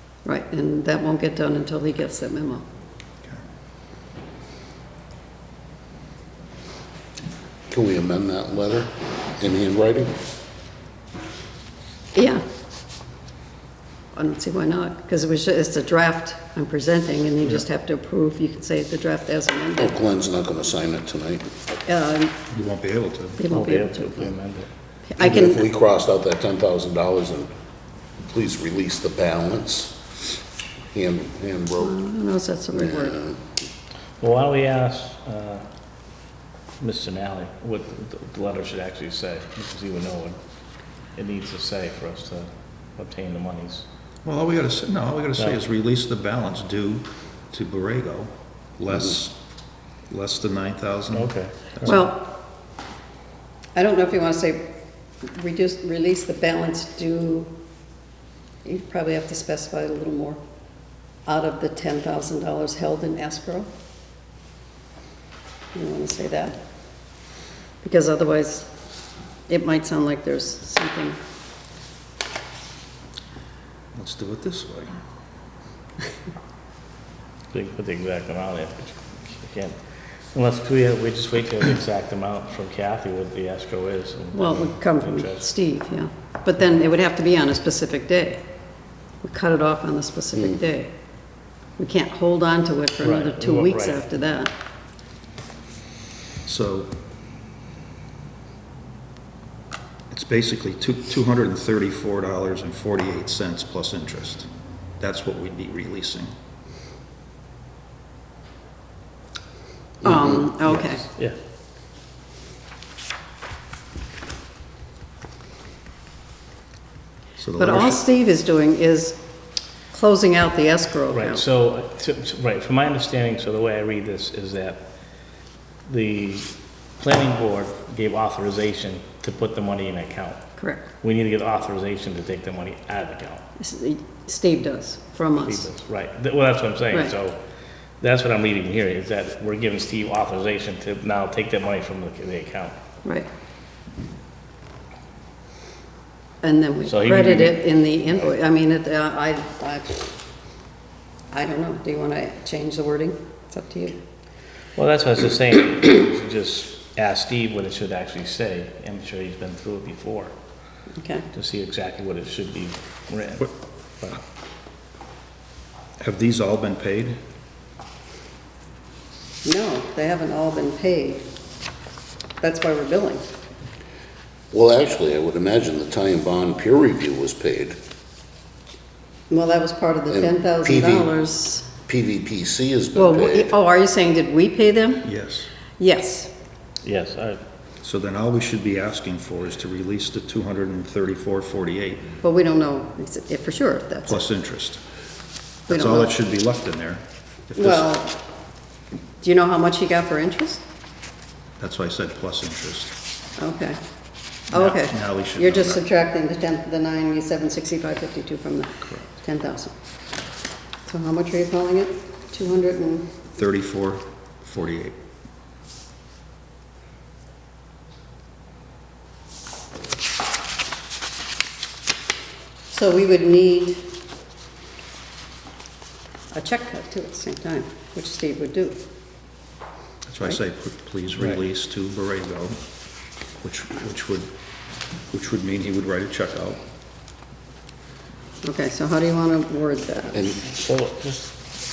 Right, and that won't get done until he gets that memo. Can we amend that letter in handwriting? Yeah. I don't see why not, because it was, ju- it's a draft I'm presenting, and you just have to approve, you can say the draft as Oh, amended. Glenn's not gonna sign it tonight. Um, You won't be able to. He won't be able to. amend it. I Even If we can, crossed out that ten thousand dollars and please release the balance, hand, hand I wrote. don't know if that's the right word. Well, why don't we ask uh, Mr. Nally what the- the letter should actually say, because he would know what it needs to say for us to obtain the monies. Well, all we gotta say, no, all we gotta say No. is release the balance due to Borrego, less, less than nine thousand. Okay. Well, I don't know if you want to say, reduce, release the balance due, you probably have to specify it a little more, out of the ten thousand dollars held in escrow. You want to say that? Because otherwise, it might sound like there's something, Let's do it this way. We can put the exact amount in, but you can't, unless we, we just wait till the exact amount from Kathy what the escrow is. and- well, it would come from Interest. Steve, yeah. But then it would have to be on a specific day. We cut it off on the specific day. We can't hold on to it for another Hmm. Right, two weeks right. after that. So it's basically two, two hundred and thirty-four dollars and forty-eight cents plus interest. That's what we'd be releasing. Um, Mm-hmm. okay, Yeah. So the but letter all should- Steve is doing is closing out the escrow Right, account. so, uh, to- to- right, from my understanding, so the way I read this is that the planning board gave authorization to put the money in account. Correct. We need to get authorization to take the money out of the account. S- Steve does, from us. Steve, Right, Th- well, that's what I'm saying, Right. so, that's what I'm reading here, is that we're giving Steve authorization to now take that money from the, the account. Right. And then we So he- credit it in the invoice. I mean, it, uh, I, I, I don't know. Do you want to change the wording? It's up to you. Well, that's what I was just saying, you should just ask Steve what it should actually say, I'm sure he's been through it before, Okay. to see exactly what it should be written. What- But- Have these all been paid? No, they haven't all been paid. That's why we're billing. Well, actually, I would imagine the tie and bond peer review was paid. Well, that was part of the ten And thousand PV. dollars. PVPC has Well, been we- paid. oh, are you saying, did we pay them? Yes. Yes, Yes, I, So then all we should be asking for is to release the two hundred and thirty-four forty-eight but we don't know ex- if for sure if that's, plus interest. We That's don't all know. that should be left in there. If this- well, do you know how much he got for interest? That's why I said plus interest. Okay. Now- Okay. now we should You're know just that. subtracting the ten, the ninety-seven, sixty-five, fifty-two from the ten thousand. So how much are you calling it? Two hundred and, Thirty-four forty-eight. so we would need a check cut too at the same time, which Steve would do. That's why I say, p- please release to Borrego, which, which would, which would mean he would write a check out. Okay, so how do you want to word that? And so just,